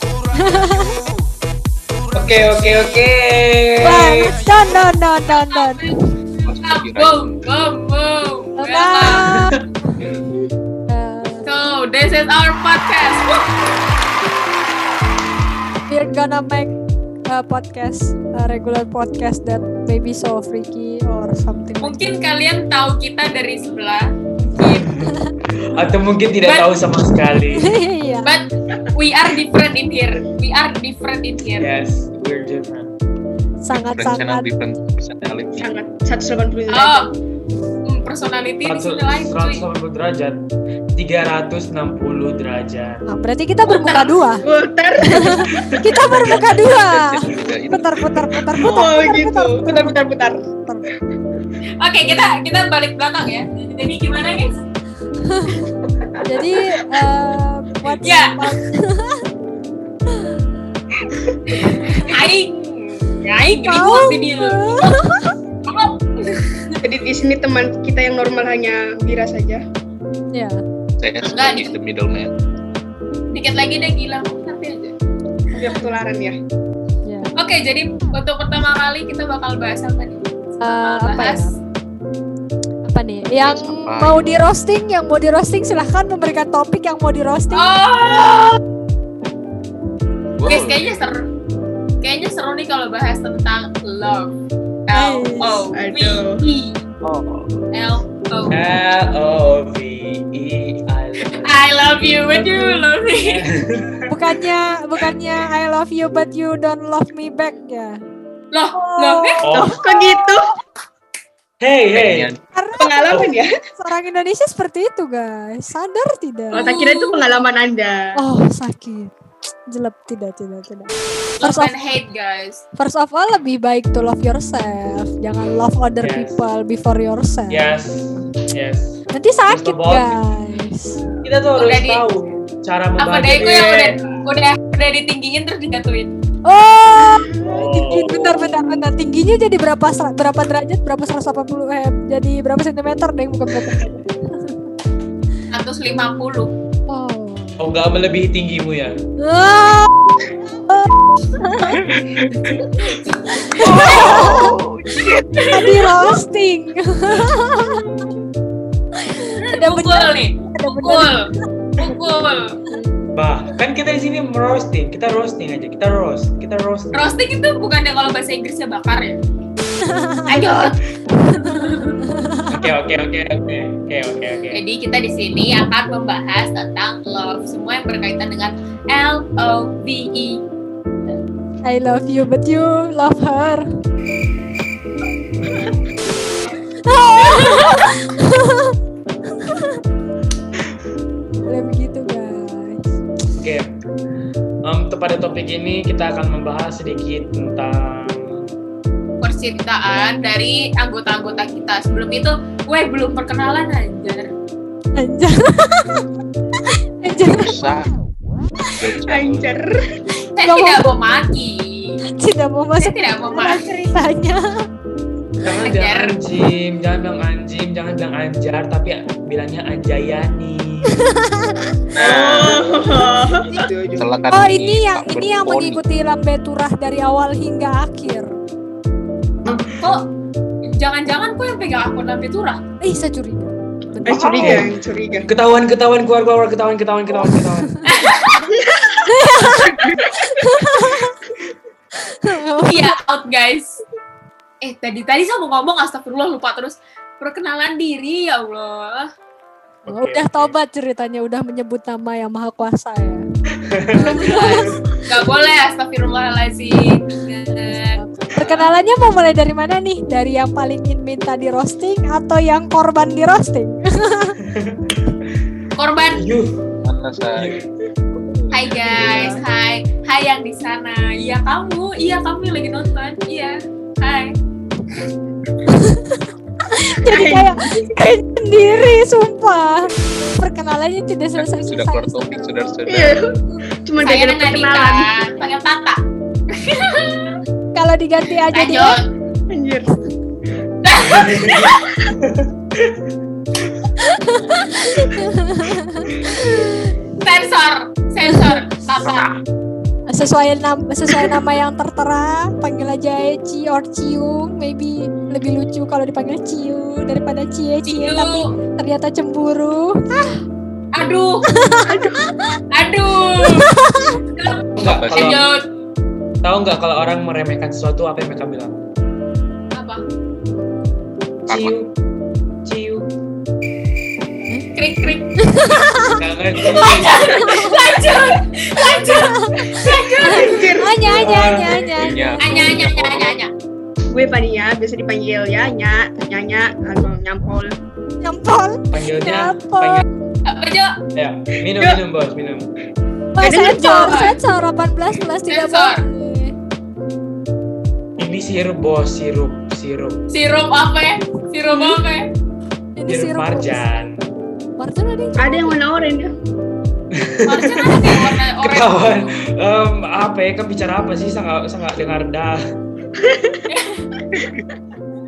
Oke oke oke. Wah, don don don don don. Boom, boom, boom. Welcome. Welcome. So this is our podcast. Woo. We're eh, gonna make a podcast, a regular podcast that maybe so freaky or something. like Mungkin kalian tahu kita dari sebelah, Mungkin. Atau mungkin tidak But- tahu sama sekali. that. Iya. but we are different in here. We are different in here. Yes, we're different. Sangat-sangat different personality. sangat 180 derajat. Oh, hmm, personality di sini lain, cuy. 180 derajat, 360 derajat. Nah, berarti kita bermuka dua. Putar. Kita bermuka dua. Dan juga itu Putar, putar, putar, putar. Oh gitu. Putar putar putar. Oke, kita kita balik belakang ya. Jadi gimana guys? Jadi, eh, what's Ya. up? Aing, aing Mau? ribut ini loh. Jadi di sini teman kita yang normal hanya Bira saja. Ya. saya sebagai the middleman. Dikit lagi deh gila, nanti aja. Biar ketularan ya. Ya. Oke, jadi untuk pertama kali kita bakal bahas apa nih? Eh, apa ya? Bahas Apa nih? Yang Apa? mau di roasting, yang mau di roasting silahkan memberikan topik yang mau di roasting. Oh, guys, kayaknya seru. Kayaknya seru nih kalau bahas tentang love. L O V E Oh. L O. E. L O V E I love. I love you, when you love me. Bukannya bukannya I love you but you don't love me back ya. Loh, loh, eh, Oh. Kok gitu? Hey hey. Kayaknya Karena Pengalaman ya? seorang Indonesia seperti itu guys. Sadar Oh, tidak? tak kira itu pengalaman Anda. Oh sakit. Jelek tidak tidak tidak. love First of, and hate guys. first of all lebih baik to love yourself. Jangan love other Yes. people before yourself. Yes. Yes. Nanti sakit First of all, guys. kita tuh harus Udah di- tahu cara Apa membagi deh, gue yang udah udah udah ditinggiin terus digatuin. Oh, Oh. tinggi bentar bentar bentar tingginya jadi berapa ser- berapa derajat berapa 180 eh jadi berapa sentimeter deh bukan berapa. 150. Oh. oh nggak melebihi tinggimu ya Ah. Tadi roasting. Ada Pukul bener, nih, ada bener. pukul. Pukul. bah kan kita di sini roasting kita roasting aja kita roast kita roasting Roasting itu bukannya kalau bahasa Inggrisnya bakar ya? Ayo. oke oke oke oke oke oke oke Jadi kita di sini akan membahas tentang love, semua yang berkaitan dengan L O V E. I love you but you love her. Boleh begitu guys. oke Em, pada topik ini kita akan membahas sedikit tentang Percintaan dari anggota-anggota kita. Sebelum itu, weh belum perkenalan anjir. Anjir. Anjir. susah. Anjir. Saya Gak tidak mau maki. Tidak mau Saya masuk tidak mau dalam maki. ceritanya. jangan Anjar. bilang anjim jangan bilang anjim jangan bilang anjar tapi bilangnya anjayani Oh. Selatan Oh ini yang tak ini yang berponi. mengikuti lambe turah dari awal hingga akhir. Kok jangan-jangan kok yang pegang akun Lambe Turah? Ih saya curiga. Eh, curiga, curiga. ketahuan ketahuan keluar keluar ketahuan ketahuan ketahuan ketahuan Iya, out guys. Eh tadi tadi saya mau ngomong astagfirullah lupa terus perkenalan diri ya Allah. Oh, udah tobat ceritanya udah menyebut nama yang maha kuasa ya. Gak boleh astagfirullahalazim. Ingat. Perkenalannya mau mulai dari mana nih? Dari yang paling in minta di roasting atau yang korban di roasting? Korban yuh Mana saya? Iya, Hai guys, hai, hai yang di sana. Iya kamu, iya kamu yang lagi nonton. Iya, hai. Jadi kayak kayak kayak sendiri sumpah perkenalannya tidak selesai sudah keluar selesai. topik saudara-saudara Iya. Cuma Saya gara-gara Nadita, perkenalan. panggil Tata. kalau diganti aja dia Lanjut. Anjir. Sensor, sensor, Tata. sesuai nama sesuai nama yang tertera panggil aja Eci or Ciu maybe lebih lucu kalau dipanggil Ciu daripada Cie Cie Iya, tapi Ciu. ternyata cemburu Aduh. Aduh. Enggak, Apa sih? kalau- Lanjut. Tahu nggak kalau orang meremehkan sesuatu apa yang mereka bilang? Apa? Takut. Ciu, ciu. Krik krik. Ah. Nggak ngerti. Anjir. hanya hanya hanya iya. hanya punya Anya anya anya anya anya. Gue Fania, biasa dipanggil ya, Nya, Nyanya, anu, Nyampol. nyampol Panggilnya, panggil. Kenapa? Apa Jo? Ya, minum minum bos, minum. Wah, Jadi Oh, sensor lucu. sensor 18 plus tidak Sensor. boleh Ini sirup bos, sirup, sirup, Sirup apa? ya? Sirup apa? ya? ini sirup sirup marjan. marjan ada yang Ada yang warna oranye. Harusnya kan ada warna Ketahuan. oranye. Em, apa ya? Kan bicara apa sih? Saya nggak saya nggak dengar dah.